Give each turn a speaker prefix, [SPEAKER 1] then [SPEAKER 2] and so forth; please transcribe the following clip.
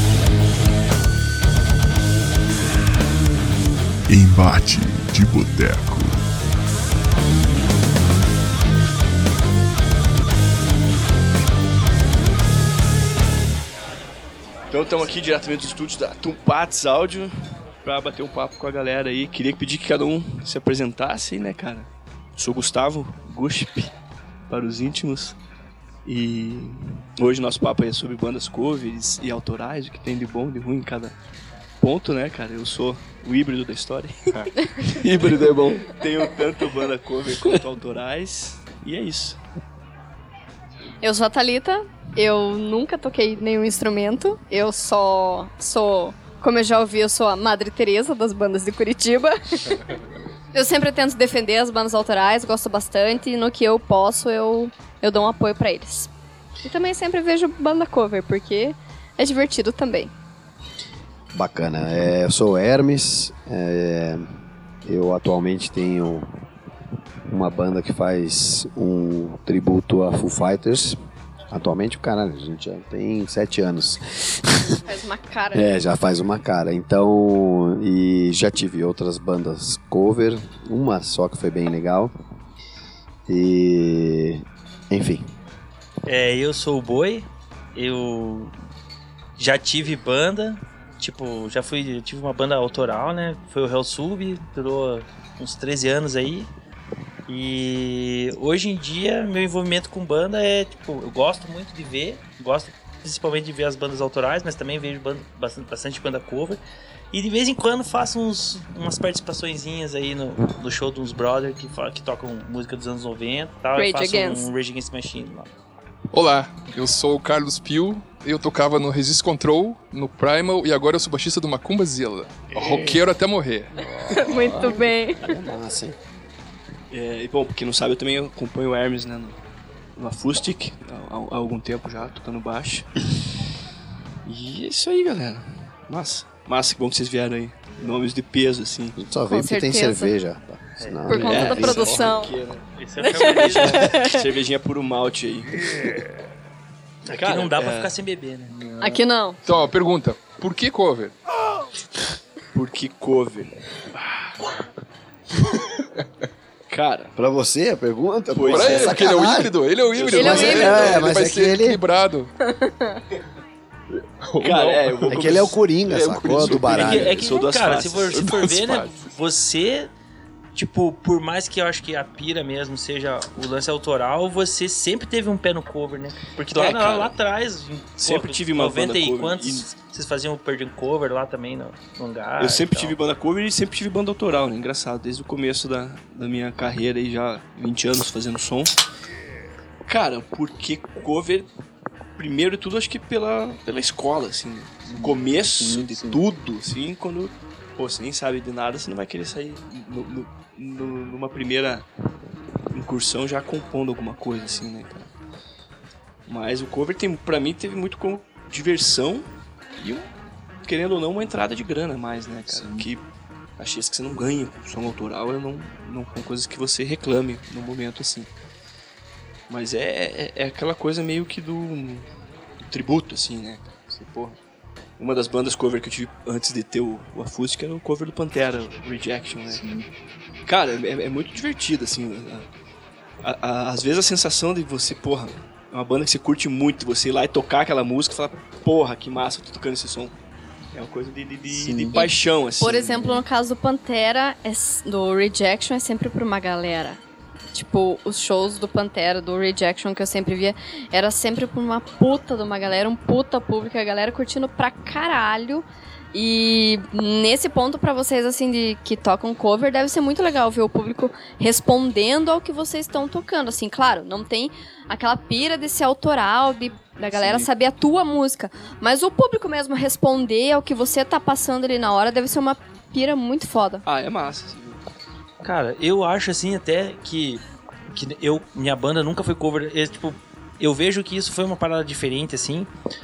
[SPEAKER 1] Embate de Boteco.
[SPEAKER 2] Então estamos aqui diretamente dos estúdios da Tumpats Áudio pra bater um papo com a galera aí. Queria pedir que cada um se apresentasse, né, cara? Sou Gustavo Guspe, para os íntimos. E hoje nosso papo aí é sobre bandas covers e autorais, o que tem de bom e de ruim em cada ponto, né, cara? Eu sou o híbrido da história.
[SPEAKER 3] Híbrido é bom.
[SPEAKER 2] Tenho tanto banda cover quanto autorais. E é isso.
[SPEAKER 4] Eu sou a Thalita, eu nunca toquei nenhum instrumento, eu só sou, como eu já ouvi, eu sou a Madre Teresa das bandas de Curitiba. eu sempre tento defender as bandas autorais, gosto bastante e no que eu posso eu, eu dou um apoio pra eles. E também sempre vejo banda cover, porque é divertido também.
[SPEAKER 3] Bacana. É, eu sou o Hermes. é, eu atualmente tenho uma banda que faz um tributo a Foo Fighters. Atualmente, caralho, a gente já tem sete anos.
[SPEAKER 4] Faz uma cara.
[SPEAKER 3] É, já faz uma cara. Então, e já tive outras bandas cover, uma só que foi bem legal. E enfim,
[SPEAKER 5] É, eu sou o Boi, eu já tive banda, tipo, já fui, eu tive uma banda autoral, né? Foi o Hell Sub, durou uns 13 anos aí. E hoje em dia, meu envolvimento com banda é, tipo, eu gosto muito de ver, gosto principalmente de ver as bandas autorais, mas também vejo banda- bastante, bastante banda cover. E de vez em quando faço uns, umas participaçõezinhas aí no, no show dos brothers que, fa- que tocam música dos anos 90 e tal.
[SPEAKER 4] Rage
[SPEAKER 5] eu faço
[SPEAKER 4] Against.
[SPEAKER 5] um Rage Against the Machine lá.
[SPEAKER 6] Olá, eu sou o Carlos Pio, eu tocava no Resist Control, no Primal e agora eu sou baixista do Macumba Zilla. Roqueiro até morrer.
[SPEAKER 4] Muito bem.
[SPEAKER 3] é massa, hein?
[SPEAKER 2] É, e bom, pra quem não sabe, eu também acompanho o Hermes, né? no- No Acoustic, há, há algum tempo já, tocando baixo. E é isso aí, galera. Massa. Massa, que bom que vocês vieram aí. Nomes de peso, assim.
[SPEAKER 3] A gente só vê
[SPEAKER 4] Com
[SPEAKER 3] porque tem
[SPEAKER 4] certeza.
[SPEAKER 3] cerveja. pá. Senão-
[SPEAKER 4] Por conta
[SPEAKER 2] É,
[SPEAKER 4] da
[SPEAKER 2] isso.
[SPEAKER 4] produção.
[SPEAKER 5] Esse é o favorito.
[SPEAKER 2] Cervejinha puro malte aí.
[SPEAKER 5] Aqui
[SPEAKER 2] Cara,
[SPEAKER 5] não dá
[SPEAKER 2] é.
[SPEAKER 5] pra ficar sem beber, né?
[SPEAKER 4] Aqui não.
[SPEAKER 6] Então, ó, pergunta, por que cover?
[SPEAKER 2] Porque cover. Cara,
[SPEAKER 3] Pra você a pergunta?
[SPEAKER 2] Pois
[SPEAKER 3] Pô,
[SPEAKER 6] Pra
[SPEAKER 2] é,
[SPEAKER 6] ele, porque ele é o
[SPEAKER 3] sacanagem.
[SPEAKER 6] híbrido, ele é o híbrido.
[SPEAKER 4] Ele é o
[SPEAKER 6] mas
[SPEAKER 4] híbrido.
[SPEAKER 3] É,
[SPEAKER 6] ele
[SPEAKER 3] mas
[SPEAKER 6] vai
[SPEAKER 3] é que
[SPEAKER 6] ser
[SPEAKER 3] ele-
[SPEAKER 6] equilibrado.
[SPEAKER 2] cara, é, eu vou
[SPEAKER 3] É que ele é o
[SPEAKER 2] começar-
[SPEAKER 3] Coringa,
[SPEAKER 2] É o
[SPEAKER 3] sacou? Do
[SPEAKER 5] É que,
[SPEAKER 3] baralho.
[SPEAKER 5] é que,
[SPEAKER 2] sou duas
[SPEAKER 5] cara,
[SPEAKER 2] faces.
[SPEAKER 5] se for, se
[SPEAKER 2] Sou
[SPEAKER 5] for
[SPEAKER 6] duas
[SPEAKER 5] ver, né,
[SPEAKER 6] faces.
[SPEAKER 5] você, tipo, por mais que eu acho que a pira mesmo seja o lance autoral, você sempre teve um pé no cover, né? Porque lá,
[SPEAKER 2] É,
[SPEAKER 5] na-
[SPEAKER 2] cara.
[SPEAKER 5] lá atrás, em-
[SPEAKER 2] Sempre
[SPEAKER 5] pô,
[SPEAKER 2] tive uma banda
[SPEAKER 5] e
[SPEAKER 2] cover.
[SPEAKER 5] quantos vocês faziam o Perdian Cover lá também no, no hangar?
[SPEAKER 3] Ah,
[SPEAKER 2] Eu sempre
[SPEAKER 5] e
[SPEAKER 3] então.
[SPEAKER 2] tive
[SPEAKER 5] tal.
[SPEAKER 2] banda cover e sempre tive banda autoral, né? Engraçado, desde o começo da, da minha carreira aí, já 20 anos fazendo som. Cara, porque cover, primeiro de tudo, acho que pela, pela escola, assim, né? No começo
[SPEAKER 3] Sim,
[SPEAKER 2] de
[SPEAKER 3] sim.
[SPEAKER 2] tudo, assim, quando pô, você nem sabe de nada, você não vai querer sair no- no- no- numa primeira incursão já compondo alguma coisa, assim, né, cara? Mas o cover, tem, pra mim, teve muito como diversão e um querendo ou não, uma entrada de grana a mais, né, cara? Que as chance que você não ganha com som autoral eu não, não são coisas que você reclame no momento assim. Mas é, é, é aquela coisa meio que do, do tributo, assim, né? cara? Você, porra. Uma das bandas cover que eu tive antes de ter o, o Afusca era o cover do Pantera, o Rejection, né? Cara, é, é muito divertido, assim. a- a- a- às vezes a sensação de você, porra, é uma banda que você curte muito, você ir lá e tocar aquela música e falar, porra, que massa, eu tô tocando esse som. É uma coisa de, de- de-
[SPEAKER 3] Sim.
[SPEAKER 2] de paixão, assim.
[SPEAKER 4] Por exemplo, no caso do Pantera, é s- do Rejection é sempre pra uma galera. Tipo, os shows do Pantera, do Rejection que eu sempre via, era sempre pra uma puta de uma galera, um puta público, a galera curtindo pra caralho. E nesse ponto, pra vocês, assim, de que tocam cover, deve ser muito legal ver o público respondendo ao que vocês estão tocando. Assim, claro, não tem aquela pira desse autoral, de, da galera saber a tua música. Mas o público mesmo responder ao que você tá passando ali na hora deve ser uma pira muito foda.
[SPEAKER 2] Ah, é massa. assim.
[SPEAKER 5] Cara, eu acho assim até que, que eu, minha banda nunca foi cover. Eu, tipo, eu vejo que isso foi uma parada diferente, assim.